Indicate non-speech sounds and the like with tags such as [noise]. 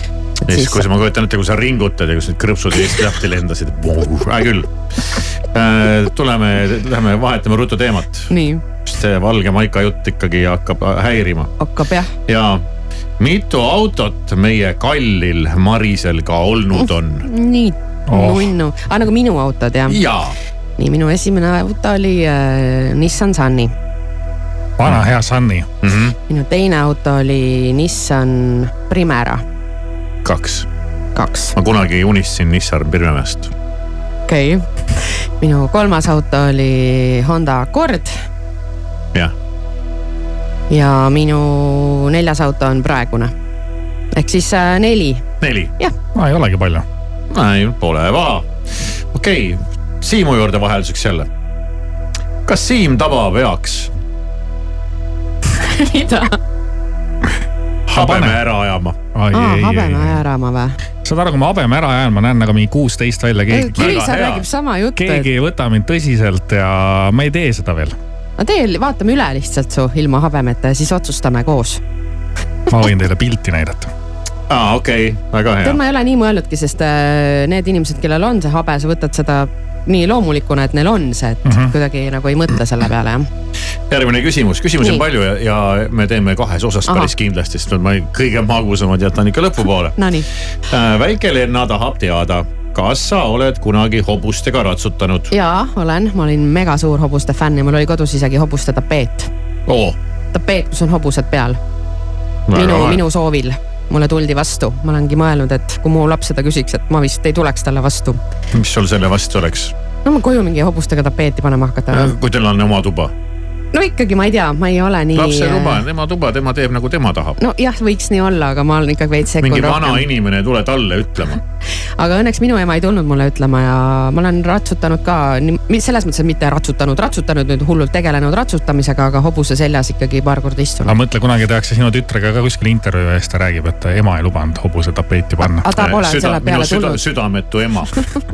Ja siis, kui sa, ma kujutan ette, kui sa ringutad ja kus need krõpsud eest lahti lendasid, hea küll. tuleme, lähme vahetame ruttu teemat, sest see valge maika jutt ikkagi hakkab häirima hakkab jah, ja mitu autot meie kallil Marisel ka olnud on? nii Oh. nunnu, aga nagu minu autod jah? jaa, nii, minu esimene auto oli äh, Nissan Sunny. vana hea Sunny. minu teine auto oli Nissan Primera kaks. kaks, ma kunagi unistasin Nissan Pirnemest. okei okay.. minu kolmas auto oli Honda Accord jah, ja minu neljas auto on praegune ehk siis äh, neli, neli. no ei olegi palju. ei, pole vaja. okei okay., Siimu juurde vahelduseks jälle. kas Siim Taba peaks [laughs] mida? Habeme ära ajama? ai, aa, habeme ära ma või? saad aru, kui ma habeme ära ajan, ma näen nagu mingi kuusteist välja, hea. räägib sama juttu, keegi ei võta mind tõsiselt ja ma ei tee seda veel. no tee, vaatame üle lihtsalt su ilma habemeta ja siis otsustame koos. ma võin teile pilti näidata. aa, okei okay., väga hea tead, ma ei ole nii mõelnudki, sest äh, need inimesed, kellel on see habe, sa võtad seda nii loomulikuna, et neil on see, et mm. -hmm. kuidagi nagu ei mõtle selle peale jah. järgmine küsimus, küsimusi on palju ja, ja me teeme kahes osas Ahah. päris kindlasti, sest ma kõige magusamad jätan ikka lõpupoole. Nonii, väike-Lenna tahab teada, kas sa oled kunagi hobustega ratsutanud? jaa, olen, ma olin mega suur hobuste fänn ja mul oli kodus isegi hobuste tapeet. oo, tapeet, kus on hobused peal, minu, minu soovil mulle tuldi vastu, ma olengi mõelnud, et kui mu laps seda küsiks, et ma vist ei tuleks talle vastu. mis sul selle vastu oleks? no ma koju mingi hobustega tapeeti panema hakata. kui teil on oma tuba? No ikkagi ma ei tea, ma ei ole nii. lapse tuba on tema tuba, tema teeb nagu tema tahab. nojah, võiks nii olla, aga ma olen ikkagi veits sekkun mingi vana rohkem. inimene ei tule talle ütlema. [laughs] aga õnneks minu ema ei tulnud mulle ütlema ja ma olen ratsutanud ka, selles mõttes, et mitte ratsutanud, ratsutanud nüüd hullult tegelenud ratsutamisega, aga hobuse seljas ikkagi paar korda aga istunud. mõtle, kunagi tehakse sinu tütrega ka kuskil intervjuu ja siis ta räägib, et ema ei lubanud hobuse tapeeti panna. aga ta pole selle minu peale süda, tulnud. südametu ema.